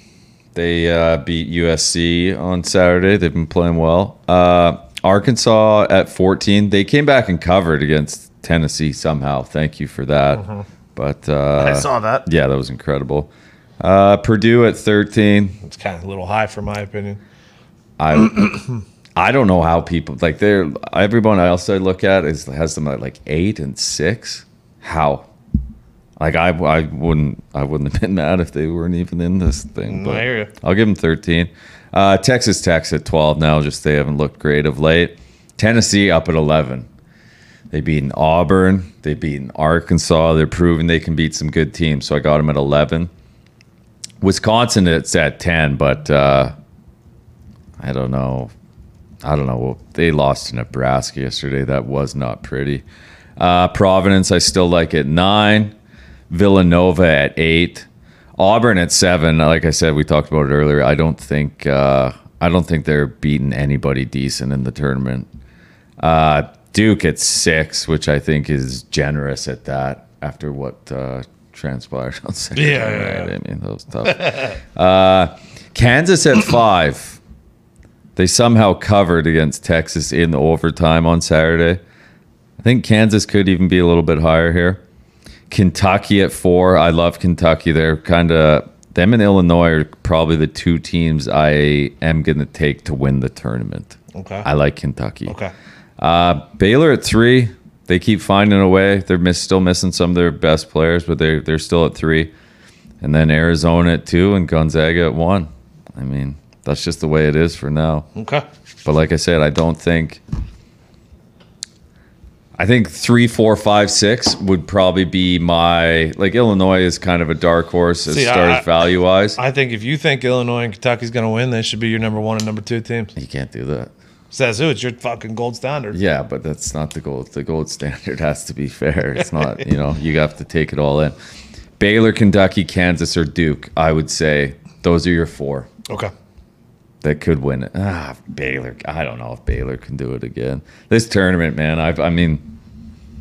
They uh, beat USC on Saturday. They've been playing well. Uh, Arkansas at 14. They came back and covered against Tennessee somehow. Thank you for that. But uh, Mm-hmm. I saw that. yeah, that was incredible. Uh, Purdue at 13. It's kind of a little high for my opinion. I I don't know how people like they're everyone else I look at is has them at like eight and six. How? Like I, I wouldn't I wouldn't have been mad if they weren't even in this thing. I But hear ya. I'll give them thirteen. Uh, Texas Tech's at twelve now. Just they haven't looked great of late. Tennessee up at eleven. They beaten Auburn. They beaten Arkansas. They're proving they can beat some good teams. So I got them at eleven. Wisconsin, it's at ten, but uh, I don't know. I don't know. They lost to Nebraska yesterday. That was not pretty. Uh, Providence, I still like at nine. Villanova at eight. Auburn at seven. Like I said, we talked about it earlier. I don't think uh, I don't think they're beating anybody decent in the tournament. Uh, Duke at six, which I think is generous at that after what uh, transpired on Saturday. Yeah, yeah, night. I mean that was tough. uh, Kansas at five. They somehow covered against Texas in overtime on Saturday. I think Kansas could even be a little bit higher here. Kentucky at four. I love Kentucky. They're kind of them and Illinois are probably the two teams I am going to take to win the tournament. Okay. I like Kentucky. okay. Uh, Baylor at three. They keep finding a way. They're miss, still missing some of their best players, but they're they're still at three. And then Arizona at two and Gonzaga at one. I mean, that's just the way it is for now. Okay. But like I said, I don't think. I think three, four, five, six would probably be my like Illinois is kind of a dark horse as See, I- stars I- value wise. I think if you think Illinois and Kentucky's going to win, they should be your number one and number two teams. You can't do that. Says who? It's your fucking gold standard. Yeah, but that's not the gold. The gold standard has to be fair. It's not, you know, you have to take it all in. Baylor, Kentucky, Kansas, or Duke, I would say those are your four Okay. that could win it. Ah, Baylor. I don't know if Baylor can do it again. This tournament, man. I've, I mean,